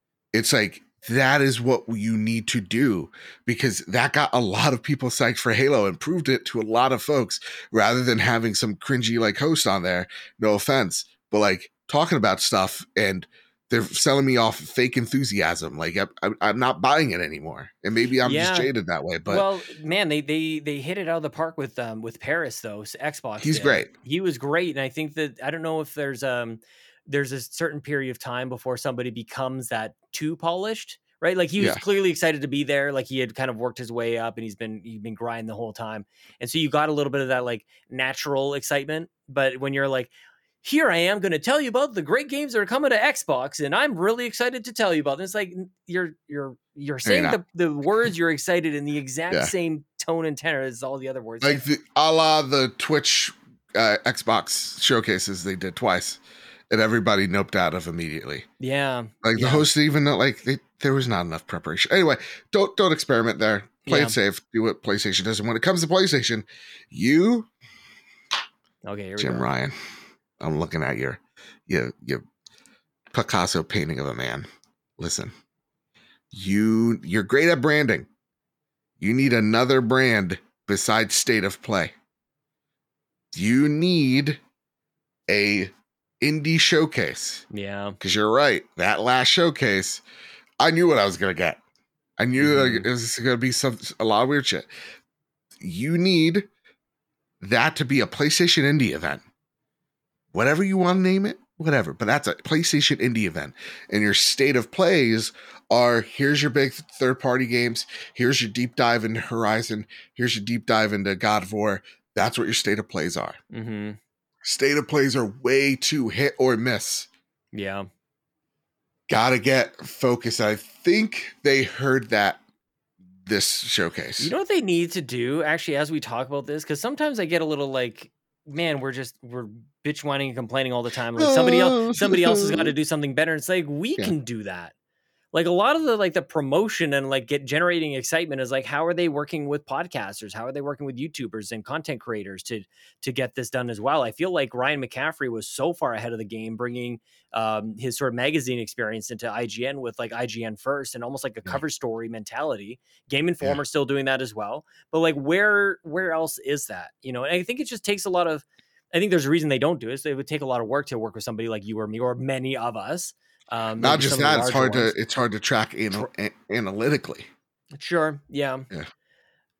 It's like that is what you need to do because that got a lot of people psyched for Halo and proved it to a lot of folks rather than having some cringy like host on there. No offense, but like talking about stuff and they're selling me off fake enthusiasm. Like I, I'm not buying it anymore, and maybe I'm Yeah. just jaded that way. But well, man, they they they hit it out of the park with um with Paris though. s- Xbox. He's did. great. He was great, and I think that I don't know if there's um there's a certain period of time before somebody becomes that too polished. Right, like he was Yeah. clearly excited to be there. Like he had kind of worked his way up, and he's been he's been grinding the whole time. And so you got a little bit of that like natural excitement. But when you're like, here I am going to tell you about the great games that are coming to Xbox, and I'm really excited to tell you about them. It's like you're you're you're saying the, the words you're excited in the exact Yeah. same tone and tenor as all the other words. like the, a la the Twitch uh, Xbox showcases they did twice, and everybody noped out of immediately. yeah, Like the host even like they, there was not enough preparation. Anyway, don't don't experiment there. Play Yeah. it safe. Do what PlayStation does. And when it comes to PlayStation, you okay, here we Jim go. Ryan, I'm looking at your your your Picasso painting of a man. Listen, you you're great at branding. You need another brand besides State of Play. You need a indie showcase Yeah, because you're right. That last showcase, I knew what I was gonna get. I knew Mhm. it was gonna be some a lot of weird shit. You need that to be a PlayStation Indie event. Whatever you want to name it, whatever. But that's a PlayStation Indie event. And your state of plays are here's your big third party games, here's your deep dive into Horizon, here's your deep dive into God of War. That's what your state of plays are. Mm-hmm. State of plays are way too hit or miss. Yeah. Gotta get focused. I think they heard that this showcase. You know what they need to do actually as we talk about this because sometimes I get a little like, man, we're just we're bitch whining and complaining all the time. Like somebody else, somebody else has got to do something better. It's like we Yeah. can do that. Like a lot of the like the promotion and like get generating excitement is like how are they working with podcasters? How are they working with YouTubers and content creators to to get this done as well? I feel like Ryan McCaffrey was so far ahead of the game, bringing um, his sort of magazine experience into IGN with like IGN first and almost like a Yeah. cover story mentality. Game Informer still doing that as well, but like where where else is that? You know, and I think it just takes a lot of. I think there's a reason they don't do it. So it would take a lot of work to work with somebody like you or me or many of us. Um, Not just some of the that, it's hard ones. to it's hard to track anal- a- analytically. Sure. Yeah. Yeah.